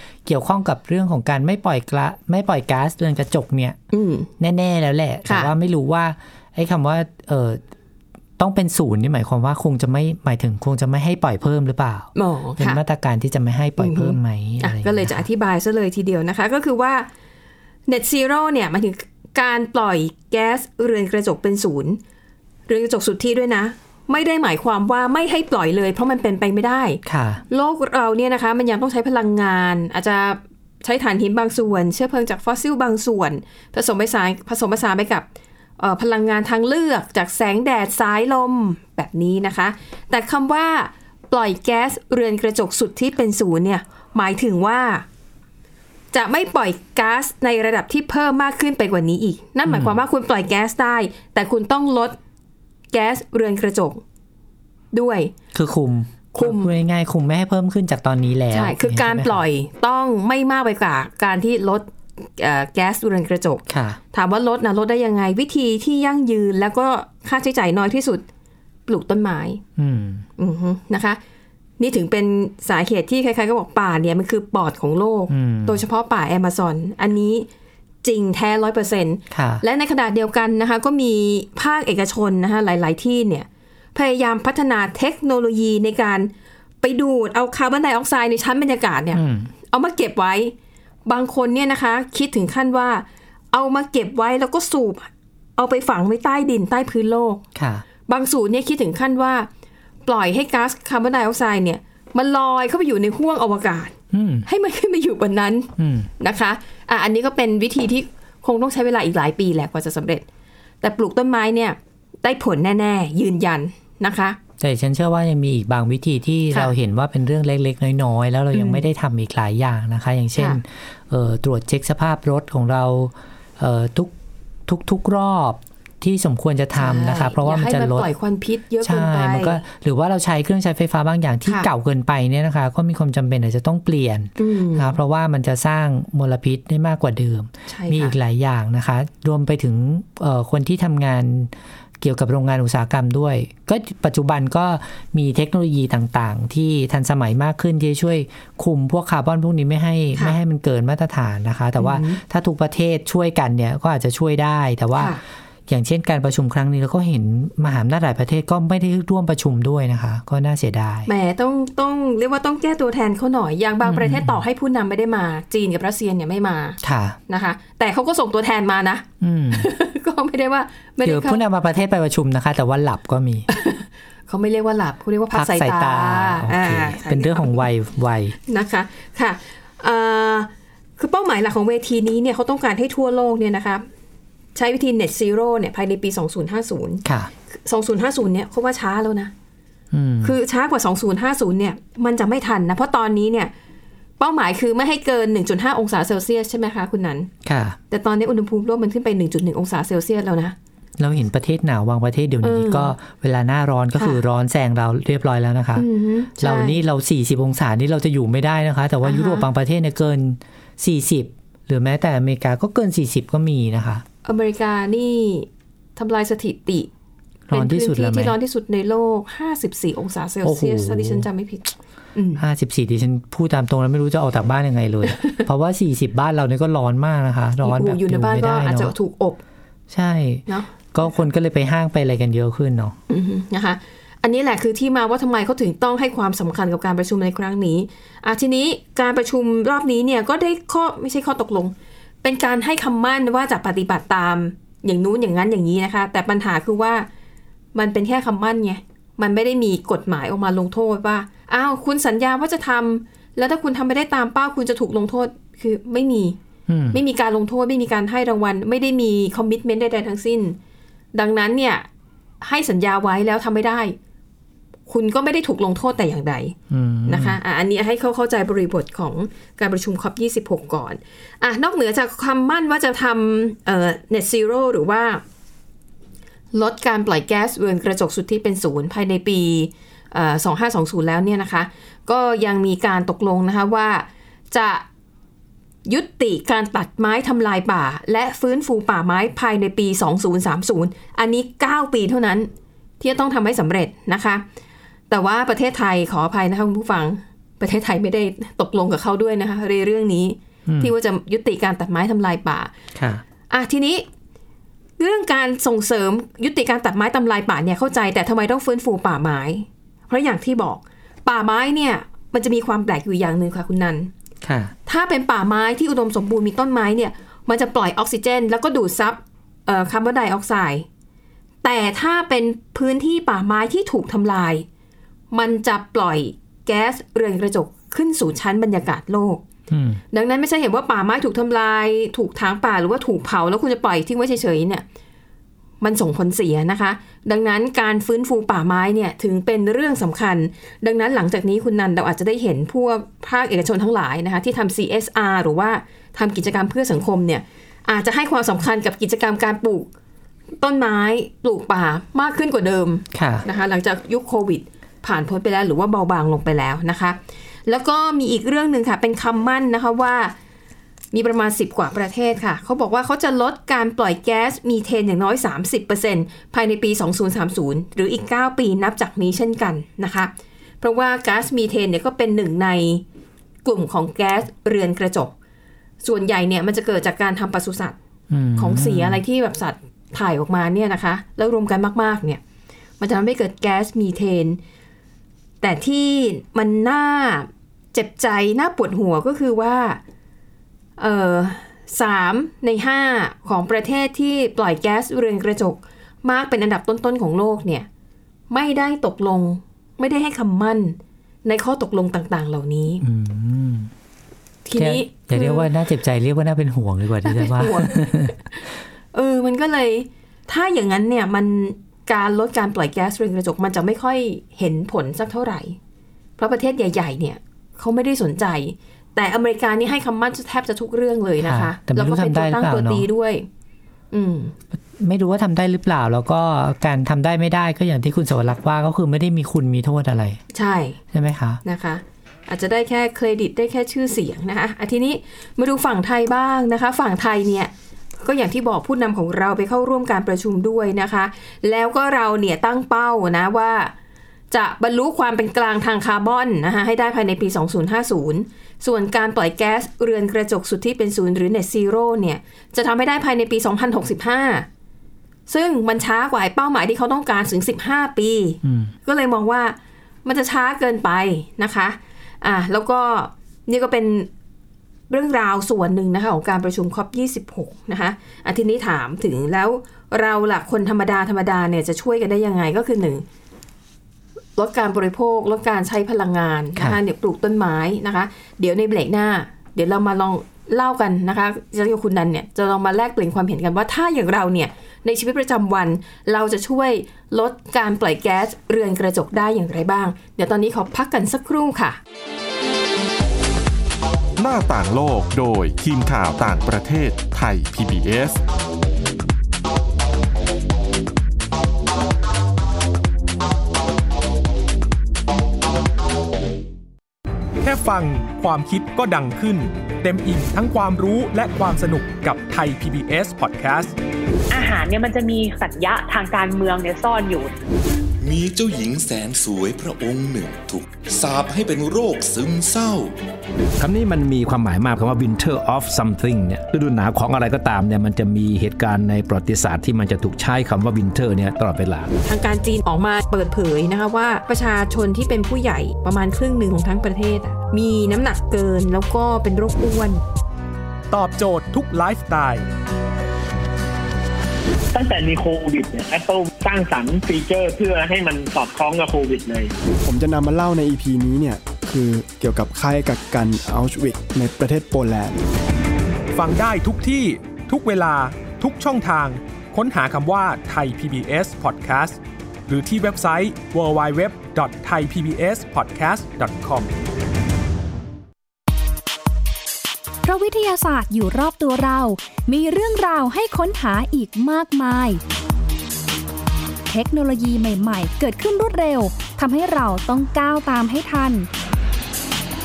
เกี่ยวข้องกับเรื่องของการไม่ปล่อยกระไม่ปล่อยก๊าซเรือนกระจกเนี่ย อืม แน่ ๆ แล้วแหละ แต่ ค่ะ ว่าไม่รู้ว่าไอ้คำว่าเออต้องเป็นศูนย์นี่หมายความว่าคงจะไม่หมายถึงคงจะไม่ให้ปล่อยเพิ่มหรือเปล่า หมอ เป็น ค่ะ มาตรการที่จะไม่ให้ปล่อยเพิ่มไหม อ่ะ อะไรางงี้ ก็เลยจะอธิบายซะเลยทีเดียวนะคะ ก็คือว่า net zero เนี่ยหมายถึงการปล่อยแก๊สเรือนกระจกเป็นศูนย์เรือนกระจกสุทธิด้วยนะ ไม่ได้หมายความว่าไม่ให้ปล่อยเลย เพราะมันเป็นไปไม่ได้ ค่ะ โลกเราเนี่ยนะคะมันยังต้องใช้พลังงาน อาจจะใช้ถ่านหินบางส่วน เชื้อเพลิงจากฟอสซิลบางส่วน ผสมผสานผสมผสานไปกับเอ่อพลังงานทางเลือกจากแสงแดดสายลมแบบนี้นะคะ แต่คำว่าปล่อยแก๊สเรือนกระจกสุดที่เป็นศูนย์เนี่ยหมายถึงว่า จะไม่ปล่อยก๊าซในระดับที่เพิ่มมากขึ้นไปกว่านี้อีก นั่นหมายความว่าคุณปล่อยแก๊สได้ แต่คุณต้องลดแก๊สเรือนกระจกด้วย คือคุม คุม พูดง่ายๆคุมไม่ให้เพิ่มขึ้นจากตอนนี้แล้ว ใช่ คือการปล่อยต้องไม่มากไปกว่าการที่ลดเอ่อแก๊สเรือนกระจก ค่ะ ถามว่าลดนะลดได้ยังไง วิธีที่ยั่งยืนแล้วก็ค่าใช้จ่ายน้อยที่สุดปลูกต้นไม้ อืม อือฮึนะคะ นี่ถึงเป็นสาเหตุที่ใครๆก็บอกป่าเนี่ยมันคือปอดของโลก อืม โดยเฉพาะป่าแอมะซอน อันนี้จริงแท้ร้อยเปอร์เซ็นต์ ค่ะ และในขณะเดียวกันนะคะก็มีภาคเอกชนนะคะหลาย ๆ ที่เนี่ยพยายามพัฒนาเทคโนโลยีในการ ไปดูดเอาคาร์บอนไดออกไซด์ในชั้นบรรยากาศเนี่ย อืม เอามาเก็บไว้ บางคนเนี่ยนะคะ คิดถึงขั้นว่า เอามาเก็บไว้แล้วก็สูบ เอาไปฝังไว้ใต้ดินใต้พื้นโลก ค่ะ บางสูตรเนี่ยคิดถึงขั้นว่า ปล่อยให้ก๊าซคาร์บอนไดออกไซด์เนี่ย มันลอยเข้าไปอยู่ในห้วงอวกาศ อืม ให้มันขึ้นมาอยู่บนนั้น อืม นะคะอ่ะอันนี้ก็เป็นวิธีที่คงต้องใช้เวลาอีกหลายปีแหละกว่าจะสำเร็จ แต่ปลูกต้นไม้เนี่ยได้ผลแน่ๆ ยืนยันนะคะ แต่ฉันเชื่อว่ายังมีอีกบางวิธีที่ ค่ะ เราเห็นว่าเป็นเรื่องเล็กๆ น้อยๆ แล้วเรายั อื ง ม ไม่ได้ทำอีกหลายอย่างนะคะ อย่างเช่น ค่ะ เอ่อตรวจเช็คสภาพรถของเราเอ่อทุกทุกทุกรอบที่สมควรจะทำนะคะ ใช่ เพราะว่ามันอย่จะให้ ลด ปล่อยควันพิษเยอะเกิ ใช่ นไป มันก็หรือว่าเราใช้เครื่องใช้ไฟฟ้าบางอย่างที่ ค่ะ เก่าเกินไปเนี่ยนะคะ ก็มีความจำเป็นอาจจะต้องเปลี่ยน อืม นะคะเพราะว่ามันจะสร้างมลพิษได้มากกว่าเดิม ใช่ มีอี ค่ะ กหลายอย่างนะคะ รวมไปถึงเอ่อคนที่ทำงานเกี่ยวกับโรงงานอุตสาหกรรมด้วย ก็ปัจจุบันก็มีเทคโนโลยีต่างๆ ที่ทันสมัยมากขึ้นที่จะช่วยคุมพวกคาร์บอนพวกนี้ไม่ให้ ะ ไม่ให้มันเกินมาตรฐานนะคะ แต่ว่า อือหือ ถ้าทุกประเทศช่วยกันเนี่ยก็อาจจะช่วยได้ แต่ว่า ค่ะ อย่างเช่นการประชุมครั้งนี้เราก็เห็นมหาอำนาจหลายประเทศก็ไม่ได้ร่วมประชุมด้วยนะคะ ก็น่าเสียดาย แหมต้องต้องเรียกว่าต้องแก้ตัวแทนเขาหน่อย อย่างบาง อืม ประเทศต่อให้ผู้นำไม่ได้มา จีนกับรัสเซียเนี่ยไม่มา ค่ะ นะคะ แต่เขาก็ส่งตัวแทนมานะ อืม ก็ไม่ได้ว่าไม่ เดี๋ ได้ ยว เขา ผู้นำมาประเทศไปประชุมนะคะ แต่ว่าหลับก็มี เขาไม่เรียกว่าหลับเขาเรียกว่าพักสายตา โอเค อ่า เป็นเรื่องของวัยวัย นะคะค่ะเอ่อคือเป้าหมายหลักของเวทีนี้เนี่ยเขาต้องการให้ทั่วโลกเนี่ยนะคะใช้วิธี net zero เนี่ยภายในปี 2050 ค่ะ 2050เนี่ยเขาว่าช้าแล้วนะ อืม คือช้ากว่า 2050 เนี่ย มันจะไม่ทันนะ เพราะตอนนี้เนี่ย เป้าหมายคือไม่ให้เกิน 1.5 องศาเซลเซียสใช่ไหมคะคุณนัน ค่ะ แต่ตอนนี้อุณหภูมิโลกมันขึ้นไป 1.1 องศาเซลเซียสแล้วนะ เราเห็นประเทศหนาวบางประเทศเดี๋ยวนี้ เออ ก็เวลาหน้าร้อนก็ ค่ะ คือร้อนแซงเราเรียบร้อยแล้วนะคะ อืมใช่ เรานี่เรา 40 องศานี่เราจะอยู่ไม่ได้นะคะ แต่ว่า อ่าฮะ ยุโรปบางประเทศเนี่ยเกิน 40 หรือแม้แต่อเมริกาก็เกิน 40 ก็มีนะคะ อเมริกานี่ทำลายสถิติ ร้ เป็ อน น ที่ พื้น สุด ที่ แล้วไหม ที่ร้อนที่สุดในโลก 54 องศาเซลเซียส โอ้โห ถ้าดิฉันจำไม่ผิด อืม 54ดิฉันพูดตามตรงแล้วไม่รู้จะออกจากบ้านยังไง เลย เพราะว่า 40 บ้านเราเนี่ยก็ร้อนมากนะคะ ร้อนแบบ อยู่ในบ้าน ไม่ ก็ ได้ อาจจะ เนาะ ถูกอบ ใช่ เนาะ ก็คนก็เลยไปห้างไปอะไรกันเยอะขึ้นเนาะ อือฮึนะคะ อันนี้แหละคือที่มาว่าทำไมเขาถึงต้องให้ความสำคัญกับการประชุมในครั้งนี้อ่ะทีนี้การประชุมรอบนี้เนี่ยก็ได้ข้อไม่ใช่ข้อตกลง เป็นการให้คำมั่นว่าจะปฏิบัติตามอย่างนู้นอย่างนั้นอย่างนี้นะคะ แต่ปัญหาคือว่ามันเป็นแค่คำมั่นไง มันไม่ได้มีกฎหมายออกมาลงโทษว่า อ้าวคุณสัญญาว่าจะทำแล้วถ้าคุณทำไม่ได้ตามเป้าคุณจะถูกลงโทษ คือไม่มี อืม ไม่มีการลงโทษ ไม่มีการให้รางวัล ไม่ได้มีคอมมิชเมนต์ใดๆทั้งสิ้น ดังนั้นเนี่ย ให้สัญญาไว้แล้วทำไม่ได้ คุณก็ไม่ได้ถูกลงโทษแต่อย่างใด อืม นะคะอ่ะอันนี้ให้เขาเข้าใจบริบทของการประชุมคอป26 ก่อนอ่ะนอกเหนือจากคำมั่นว่าจะทำเอ่อ net zero หรือว่า ลดการปล่อยแก๊สเรือนกระจกสุทธิเป็นศูนย์ภายในปีเอ่อ2520 แล้วเนี่ยนะคะ ก็ยังมีการตกลงนะคะว่าจะยุติการตัดไม้ทำลายป่า และฟื้นฟูป่าไม้ภายในปี 2030 อันนี้ 9 ปีเท่านั้น ที่จะต้องทำให้สำเร็จนะคะ แต่ว่าประเทศไทยขออภัยนะคะคุณผู้ฟัง ประเทศไทยไม่ได้ตกลงกับเขาด้วยนะคะในเรื่องนี้ ที่ว่าจะยุติการตัดไม้ทำลายป่า ค่ะ อ่ะทีนี้เรื่องการส่งเสริมยุติการตัดไม้ทำลายป่าเนี่ยเข้าใจแต่ทำไมต้องฟื้นฟูป่าไม้ เพราะอย่างที่บอก ป่าไม้เนี่ยมันจะมีความแปลกอยู่อย่างหนึ่งค่ะคุณนัน ค่ะ ถ้าเป็นป่าไม้ที่อุดมสมบูรณ์มีต้นไม้เนี่ย มันจะปล่อยออกซิเจน แล้วก็ดูดซับเอ่อคาร์บอนไดออกไซด์แต่ถ้าเป็นพื้นที่ป่าไม้ที่ถูกทำลาย มันจะปล่อยแก๊สเรือนกระจกขึ้นสู่ชั้นบรรยากาศโลก อืม ดังนั้นไม่ใช่เห็นว่าป่าไม้ถูกทำลาย ถูกถางป่าหรือว่าถูกเผาแล้วคุณจะปล่อยทิ้งไว้เฉยๆเนี่ยมันส่งผลเสียนะคะ ดังนั้นการฟื้นฟูป่าไม้เนี่ยถึงเป็นเรื่องสำคัญ ดังนั้นหลังจากนี้คุณนันเราอาจจะได้เห็นพวกภาคเอกชนทั้งหลายนะคะที่ทำ CSR หรือว่าทำกิจกรรมเพื่อสังคมเนี่ยอาจจะให้ความสำคัญกับกิจกรรมการปลูกต้นไม้ปลูกป่ามากขึ้นกว่าเดิม ค่ะ นะคะหลังจากยุคโควิด ผ่านพ้นไปแล้วหรือว่าเบาบางลงไปแล้วนะคะ แล้วก็มีอีกเรื่องหนึ่งค่ะ เป็นคำมั่นนะคะว่ามีประมาณ 10 กว่าประเทศค่ะ เขาบอกว่าเขาจะลดการปล่อยแก๊สมีเทนอย่างน้อย 30%ภายในปี 2030 หรืออีก 9 ปีนับจากนี้เช่นกันนะคะ เพราะว่าก๊าซมีเทนเนี่ยก็เป็นหนึ่งในกลุ่มของแก๊สเรือนกระจก ส่วนใหญ่เนี่ยมันจะเกิดจากการทำปศุสัตว์ อืม ของเสียอะไรที่แบบสัตว์ถ่ายออกมาเนี่ยนะคะ แล้วรวมกันมาก ๆ เนี่ย มันจะทำให้เกิดแก๊สมีเทน แต่ที่มันน่าเจ็บใจน่าปวดหัวก็คือว่าเออสามในห้าของประเทศที่ปล่อยแก๊สเรือนกระจก มากเป็นอันดับต้นๆของโลกเนี่ย ไม่ได้ตกลง ไม่ได้ให้คำมั่น ในข้อตกลงต่างๆ เหล่านี้ อืม ทีนี้ อย่าเรียกว่าน่าเจ็บใจเรียกว่าน่าเป็นห่วงดี กว่าที่จะ เป็น ว่า ห่วงเออ มันก็เลย ถ้าอย่างนั้นเนี่ย มันการลดการปล่อยแก๊สเรือนกระจก มันจะไม่ค่อยเห็นผลสักเท่าไหร่ เพราะประเทศใหญ่ ๆ เนี่ยเขาไม่ได้สนใจ แต่อเมริกานี่ให้คำมั่นแทบจะทุกเรื่องเลยนะคะ ค่ะแต่ไม่ แล้ว รู้ ก็เป็น ทำได้ ตัว หรือ ตั้ง เปล่า ตัว เนอะ ตีด้วย อืม ไม่รู้ว่าทำได้หรือเปล่า แล้วก็การทำได้ไม่ได้ก็อย่างที่คุณสวรักษ์ว่าก็คือไม่ได้มีคุณมีโทษอะไร ใช่ ใช่ไหมคะ นะคะ อาจจะได้แค่เครดิตได้แค่ชื่อเสียงนะคะอ่ะทีนี้มาดูฝั่งไทยบ้างนะคะ ฝั่งไทยเนี่ย ก็อย่างที่บอกผู้นำของเราไปเข้าร่วมการประชุมด้วยนะคะ แล้วก็เราเนี่ยตั้งเป้านะว่า จะบรรลุความเป็นกลางทางคาร์บอนนะคะให้ได้ภายในปี 2050 ส่วนการปล่อยแก๊สเรือนกระจกสุดที่เป็นศูนย์หรือ net zero เนี่ย จะทำให้ได้ภายในปี 2065 ซึ่งมันช้ากว่าไอ้เป้าหมายที่เขาต้องการถึง 15 ปี อืม ก็เลยมองว่ามันจะช้าเกินไปนะคะ อ่ะแล้วก็นี่ก็เป็นเรื่องราวส่วนหนึ่งนะคะของการประชุมคอป26 นะคะอาทีนี้ถามถึงแล้วเราล่ะคนธรรมดาธรรมดาเนี่ยจะช่วยกันได้ยังไงก็คือหนึ่งลดการบริโภค ลดการใช้พลังงานนะ ครั คะ บ เดี๋ยวปลูกต้นไม้นะคะ เดี๋ยวในเบรกหน้า เดี๋ยวเรามาลองเล่ากันนะคะจะกับคุณนันเนี่ยจะลองมาแลกเปลี่ยนความเห็นกันว่าถ้าอย่างเราเนี่ย ในชีวิตประจำวันเราจะช่วยลดการปล่อยแก๊สเรือนกระจกได้อย่างไรบ้าง เดี๋ยวตอนนี้ขอพักกันสักครู่ค่ะ หน้าต่างโลกโดยทีมข่าวต่างประเทศไทย PBS แค่ฟังความคิดก็ดังขึ้น เต็มอิ่งทั้งความรู้และความสนุกกับไทย PBS Podcast อาหารเนี่ยมันจะมีสัญญะทางการเมืองเนี่ยซ่อนอยู่ มีเจ้าหญิงแสนสวยพระองค์หนึ่งถูกสาปให้เป็นโรคซึมเศร้า คำนี้มันมีความหมายมากคำว่า winter of something เนี่ยฤดูหนาวของอะไรก็ตามเนี่ยมันจะมีเหตุการณ์ในประวัติศาสตร์ที่มันจะถูกใช้คำว่า winter เนี่ยตลอดเวลา ทางการจีนออกมาเปิดเผยนะคะว่าประชาชนที่เป็นผู้ใหญ่ประมาณครึ่งหนึ่งของทั้งประเทศอะมีน้ำหนักเกินแล้วก็เป็นโรคอ้วน ตอบโจทย์ทุกไลฟ์สไตล์ ตั้งแต่มีโควิดเนี่ย Apple สร้างสรรค์ฟีเจอร์เพื่อให้มันสอดคล้องกับโควิดเลย ผมจะนำมาเล่าใน EP นี้เนี่ย คือเกี่ยวกับค่ายกักกันอัลชวิกในประเทศโปแลนด์ ฟังได้ทุกที่ทุกเวลาทุกช่องทาง ค้นหาคำว่าไทย PBS Podcast หรือที่เว็บไซต์ www.thaipbspodcast.com เพราะวิทยาศาสตร์อยู่รอบตัวเรา มีเรื่องราวให้ค้นหาอีกมากมาย เทคโนโลยีใหม่ ๆ เกิดขึ้นรวดเร็ว ทำให้เราต้องก้าวตามให้ทัน